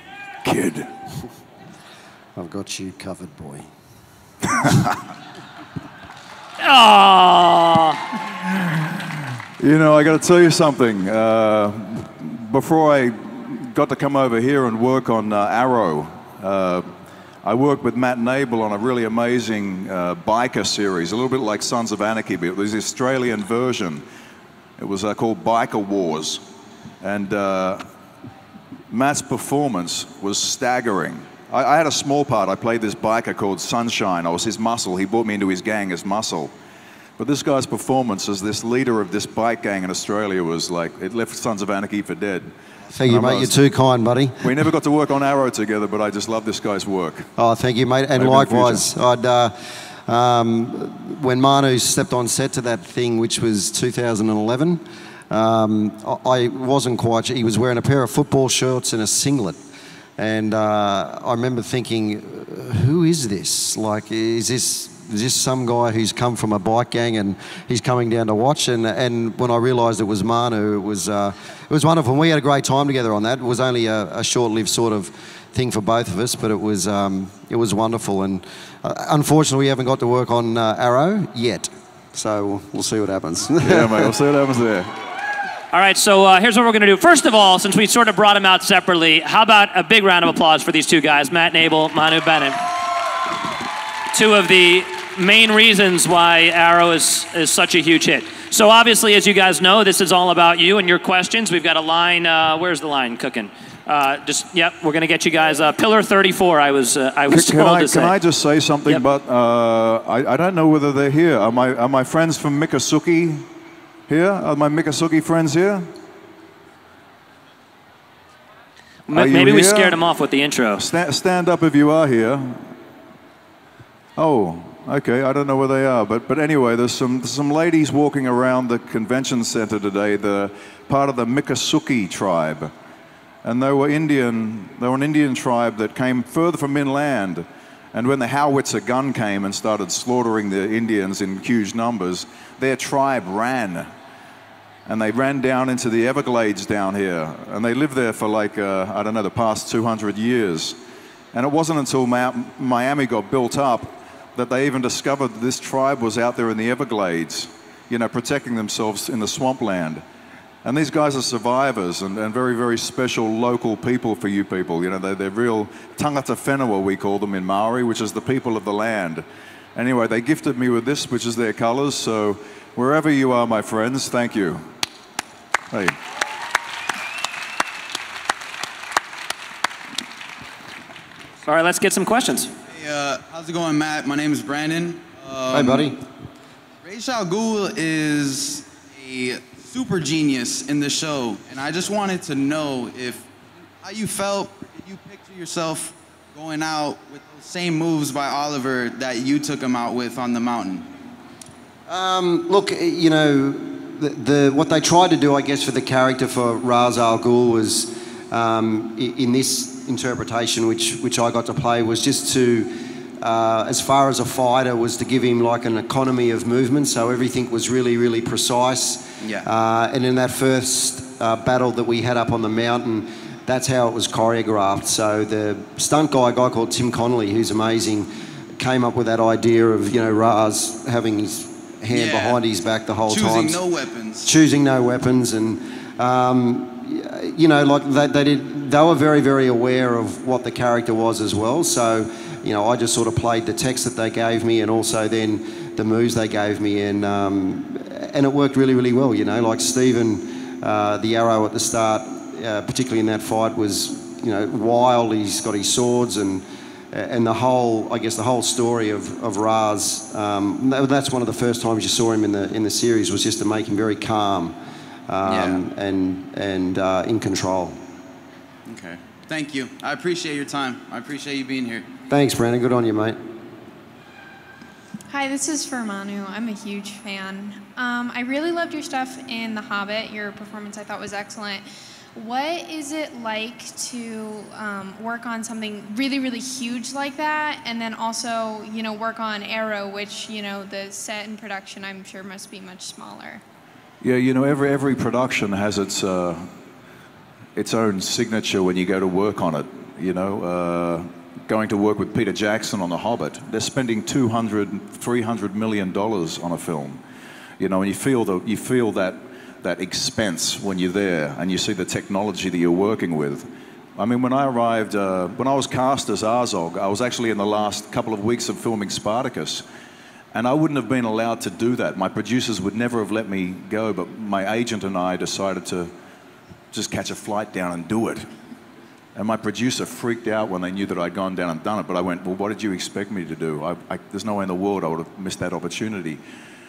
kid? I've got you covered, boy. You know, I got to tell you something. Uh, before I got to come over here and work on uh, Arrow, uh, I worked with Matt Nable on a really amazing uh, biker series, a little bit like Sons of Anarchy, but it was the Australian version. It was uh, called Bikie Wars. And uh, Matt's performance was staggering. I, I had a small part. I played this biker called Sunshine. I was his muscle. He brought me into his gang as muscle. But this guy's performance as this leader of this bike gang in Australia was like, it left Sons of Anarchy for dead. Thank you, mate. You're too kind, buddy. We never got to work on Arrow together, but I just love this guy's work. Oh, thank you, mate. And Maybe likewise, I'd, uh, um, when Manu stepped on set to that thing, which was 2011, um, I wasn't quite sure. He was wearing a pair of football shorts and a singlet. And uh, I remember thinking, who is this? Like, is this is this some guy who's come from a bike gang and he's coming down to watch? And and when I realised it was Manu, it was uh, it was wonderful. We had a great time together on that. It was only a, a short-lived sort of thing for both of us, but it was um, it was wonderful. And uh, unfortunately, we haven't got to work on uh, Arrow yet. So we'll, we'll see what happens. Yeah, mate, we'll see what happens there. All right, so uh, here's what we're going to do. First of all, since we sort of brought them out separately, how about a big round of applause for these two guys, Matt Nable, Manu Bennett. Two of the main reasons why Arrow is, is such a huge hit. So obviously, as you guys know, this is all about you and your questions. We've got a line. Uh, where's the line cooking? Uh, just yep, we're going to get you guys. Uh, Pillar 34. I was uh, I was Can, told I, to say. can I just say something Yep. about, uh, I, I don't know whether they're here. Are my, are my friends from Mikasuki here? Are my Mikasuki friends here? M- Maybe we here? scared them off with the intro. Sta- stand up if you are here. Oh, okay. I don't know where they are, but but anyway, there's some there's some ladies walking around the convention center today. The part of the Mikasuki tribe, and they were Indian. They were an Indian tribe that came further from inland. And when the howitzer gun came and started slaughtering the Indians in huge numbers, their tribe ran and they ran down into the Everglades down here, and they lived there for like uh, I don't know the past 200 years. And it wasn't until Miami got built up that they even discovered that this tribe was out there in the Everglades, you know, protecting themselves in the swampland. And these guys are survivors and, and very, very special local people for you people. You know, they're, they're real tangata whenua, we call them in Maori, which is the people of the land. Anyway, they gifted me with this, which is their colors. So wherever you are, my friends, thank you. Hey. All right, let's get some questions. Hey, uh, how's it going, Matt? My name is Brandon. Um, hey, buddy. Ra's al Ghul is a super genius in the show, and I just wanted to know if how you felt. Did you picture yourself going out with those same moves by Oliver that you took him out with on the mountain? Um, look, you know, the, the, what they tried to do, I guess, for the character for Ra's al Ghul was, um, in this interpretation, which which I got to play, was just to, uh, as far as a fighter, was to give him like an economy of movement, so everything was really, really precise. Yeah. Uh, and in that first uh, battle that we had up on the mountain, that's how it was choreographed. So the stunt guy, a guy called Tim Connolly, who's amazing, came up with that idea of you know Raz having his hand Yeah. behind his back the whole time, Choosing no weapons. choosing no weapons, and um, you know like they, they did. They were very very aware of what the character was as well. So you know I just sort of played the text that they gave me, and also then the moves they gave me, and um, and it worked really really well. You know like Stephen, uh, the arrow at the start, uh, particularly in that fight was you know wild. He's got his swords and and the whole, I guess, the whole story of, of Raz, um, that's one of the first times you saw him in the in the series was just to make him very calm um, and and uh, in control. Okay. Thank you. I appreciate your time. I appreciate you being here. Thanks, Brandon. Good on you, mate. Hi, this is for Manu. I'm a huge fan. Um, I really loved your stuff in The Hobbit. Your performance I thought was excellent. What is it like to um, work on something really, really huge like that, and then also, you know, work on Arrow, which you know the set and production I'm sure must be much smaller. Yeah, you know, every every production has its uh, its own signature when you go to work on it. You know, uh, going to work with Peter Jackson on The Hobbit, they're spending 200, 300 million dollars on a film. You know, and you feel the you feel that that expense when you're there and you see the technology that you're working with. I mean, when I arrived, uh, when I was cast as Azog, I was actually in the last couple of weeks of filming Spartacus. And I wouldn't have been allowed to do that. My producers would never have let me go, but my agent and I decided to just catch a flight down and do it. And my producer freaked out when they knew that I'd gone down and done it. But I went, Well, what did you expect me to do? I, I, there's no way in the world I would have missed that opportunity.